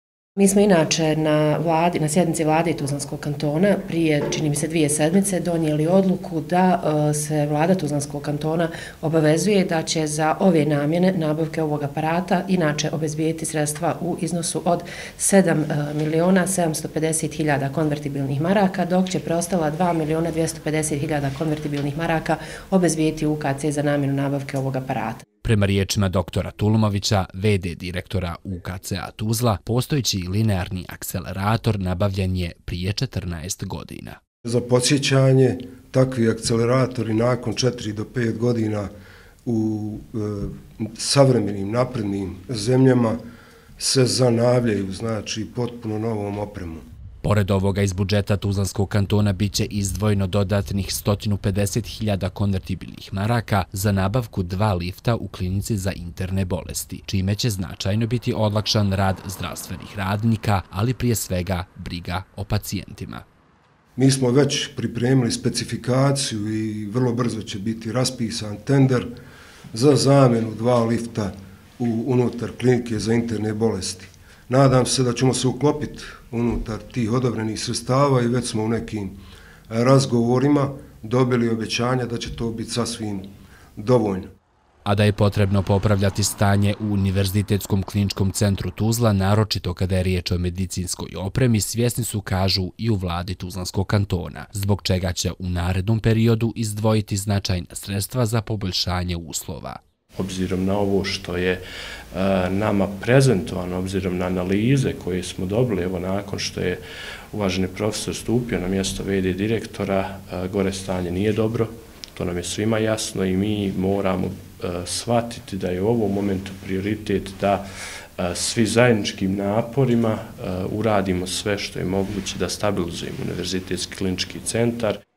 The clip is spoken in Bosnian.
Mi smo inače na vladi, na sjednici vlade Tuzlanskog kantona prije, čini mi se, dvije sedmice donijeli odluku da e, se vlada Tuzlanskog kantona obavezuje da će za ove namjene nabavke ovog aparata inače obezbijeti sredstva u iznosu od 7 e, miliona 750 hiljada konvertibilnih maraka, dok će preostala 2 miliona 250 hiljada konvertibilnih maraka obezbijeti UKC za namjenu nabavke ovog aparata. Prema riječima doktora Tulumovića, VD direktora UKCA Tuzla, postojići linearni akcelerator nabavljen je prije 14 godina. Za podsjećanje, takvi akceleratori nakon 4 do 5 godina u e, savremenim naprednim zemljama se zanavljaju, znači potpuno novom opremom. Pored ovoga iz budžeta Tuzlanskog kantona biće izdvojeno dodatnih 150.000 konvertibilnih maraka za nabavku dva lifta u klinici za interne bolesti, čime će značajno biti odlakšan rad zdravstvenih radnika, ali prije svega briga o pacijentima. Mi smo već pripremili specifikaciju i vrlo brzo će biti raspisan tender za zamjenu dva lifta u unutar klinike za interne bolesti. Nadam se da ćemo se uklopiti unutar tih odobrenih sredstava i već smo u nekim razgovorima dobili obećanja da će to biti sasvim dovoljno. A da je potrebno popravljati stanje u Univerzitetskom kliničkom centru Tuzla, naročito kada je riječ o medicinskoj opremi, svjesni su, kažu, i u vladi Tuzlanskog kantona, zbog čega će u narednom periodu izdvojiti značajna sredstva za poboljšanje uslova obzirom na ovo što je e, nama prezentovano, obzirom na analize koje smo dobili, evo nakon što je uvaženi profesor stupio na mjesto VD direktora, e, gore stanje nije dobro, to nam je svima jasno i mi moramo e, shvatiti da je u ovom momentu prioritet da svi zajedničkim naporima uradimo sve što je moguće da stabilizujemo Univerzitetski klinički centar.